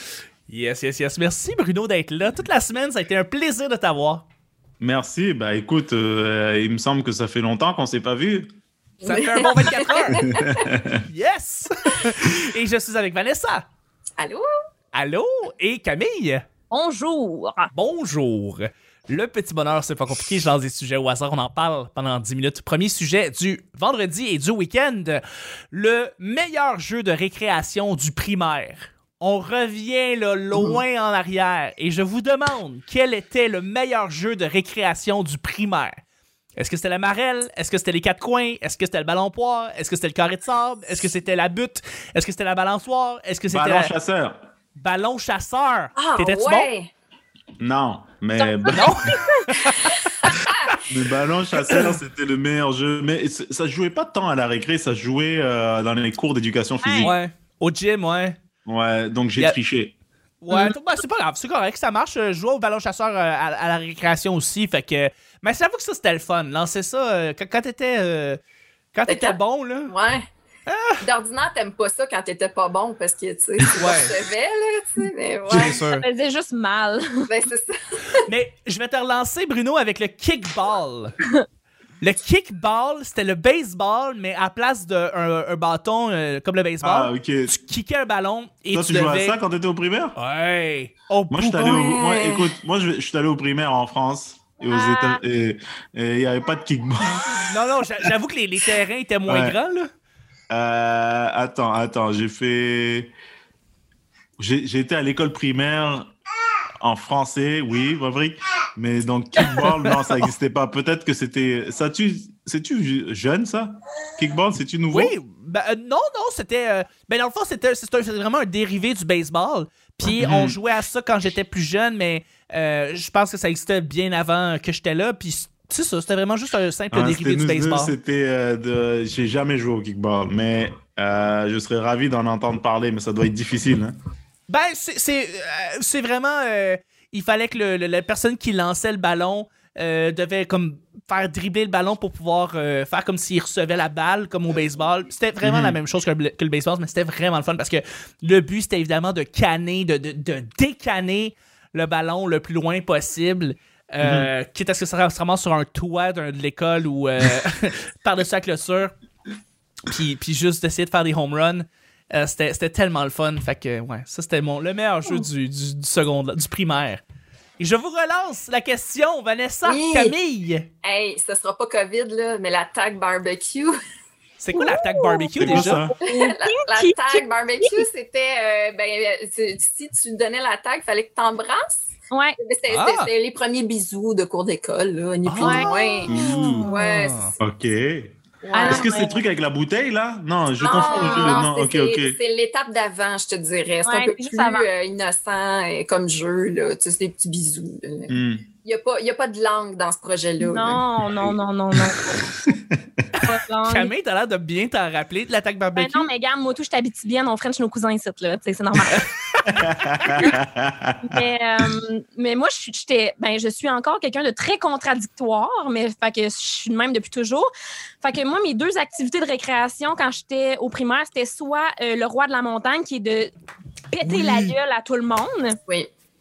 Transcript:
Yes, yes, yes. Merci Bruno d'être là. Toute la semaine, ça a été un plaisir de t'avoir. Merci, bah écoute, euh, il me semble que ça fait longtemps qu'on s'est pas vu. Ça fait un bon 24 heures. yes! et je suis avec Vanessa. Allô? Allô? Et Camille. Bonjour. Bonjour. Le petit bonheur, c'est pas compliqué. Je lance des sujets au hasard. On en parle pendant 10 minutes. Premier sujet du vendredi et du week-end. Le meilleur jeu de récréation du primaire. On revient là, loin en arrière et je vous demande quel était le meilleur jeu de récréation du primaire. Est-ce que c'était la marelle? Est-ce que c'était les quatre coins? Est-ce que c'était le ballon poire? Est-ce que c'était le carré de sable? Est-ce que c'était la butte? Est-ce que c'était la balançoire? Est-ce que c'était Ballon la- chasseur? ballon chasseur? Ah, T'étais-tu bon? ouais. Non, mais Non? le ballon chasseur, c'était le meilleur jeu. Mais c- ça se jouait pas tant à la récré, ça se jouait euh, dans les cours d'éducation physique. Ouais, Ouais. Au gym, ouais. donc j'ai Y'a- triché. Ouais, t- bah, c'est pas grave, c'est correct, ça marche. Euh, Je jouais au ballon chasseur euh, à, à la récréation aussi, fait que. Mais j'avoue que ça c'était le fun, lancer ça euh, quand, quand t'étais. euh, Quand t'étais quand- bon, là. Ouais. D'ordinaire, t'aimes pas ça quand t'étais pas bon parce que, tu sais, tu recevais, là, tu sais, mais C'est ouais. sûr. faisait juste mal. Ben, c'est ça. Mais je vais te relancer, Bruno, avec le kickball. Le kickball, c'était le baseball, mais à place d'un un bâton euh, comme le Ah, baseball, ok. tu kickais un ballon et Toi, tu tu jouais devais- à ça quand t'étais au primaire? Ouais. Oh, Au Moi, je suis allé au... Ouais. moi, écoute, moi, je je suis allé au primaire en France. Et aux Ah. États- et et il n'y avait pas de kickball. Non, non, j'a- j'avoue que les, les terrains étaient moins Ouais. grands, là. Euh, attends, attends, j'ai fait. J'ai j'ai été à l'école primaire en français, oui, Maverick. Mais donc, kickball, non, ça n'existait pas. Peut-être que c'était. Ça, tu. C'est-tu ju- jeune, ça Kickball, c'est-tu nouveau Oui, ben, euh, non, non, c'était. euh, ben, dans le fond, c'était c'était un- c'était vraiment un dérivé du baseball. Puis Mhm. on jouait à ça quand j'étais plus jeune, mais euh, je pense que ça existait bien avant que j'étais là. Puis c'est ça, c'était vraiment juste un simple Hein, dérivé c'était du nous- nous, baseball. C'était. euh, de- J'ai jamais joué au kickball, mais euh, je serais ravi d'en entendre parler, mais ça doit être difficile. hein. Ben, c'est- c'est euh, c'est vraiment. euh, il fallait que le- le- la personne qui lançait le ballon euh, devait comme faire dribbler le ballon pour pouvoir euh, faire comme s'il recevait la balle, comme au baseball. C'était vraiment la même chose que, le bl- que le baseball, mais c'était vraiment le fun parce que le but, c'était évidemment de canner, de, de, de décanner le ballon le plus loin possible. euh, Quitte à ce que ça se ramasse sur un toit d'un- de l'école ou euh, par-dessus la clôture, puis, puis juste d'essayer de faire des home runs. Euh, c'était c'était tellement le fun. Fait que, ouais, ça, c'était mon, le meilleur jeu du, du, du secondaire, du primaire. Et je vous relance la question, Vanessa, Oui. Camille. Hey, ce sera pas COVID, là, mais la tag barbecue. C'est quoi l'attaque barbecue C'est quoi déjà? ça La tag barbecue, c'était, euh, ben, euh, tu- si tu donnais la tag, fallait que t'embrasses. Ouais. Mais C'était Ah. c'était- c'était les premiers bisous de cours d'école, là, ni plus Ah. ni moins. Ouh, Ouais, c'est- Ok. Est-ce Ah, ouais. que c'est le truc avec la bouteille, là Non, je Non, confonds les deux. non, Non, c'est- ok, c'est- ok. C'est l'étape d'avant, je te dirais. C'est Ouais, un peu c'est juste plus avant. euh, innocent euh, comme jeu, là. Tu sais, c'est des petits bisous. là. Hmm. Il n'y a, pas- il y a pas de langue dans ce projet-là. là. Non, non, non, non, non. Pas de langue. Camille, t'as l'air de bien t'en rappeler de l'attaque Ben barbecue. non, mais gars, moi, tout, je t'habite bien, on French nos cousins ici, là. Tu sais, C'est normal. mais, euh, mais moi, je suis, j'étais- ben, je suis encore quelqu'un de très contradictoire, mais fait que je suis de même depuis toujours. Fait que moi, mes deux activités de récréation quand j'étais au primaire, c'était soit euh, le roi de la montagne, qui est de péter Oui. la gueule à tout le monde, Oui.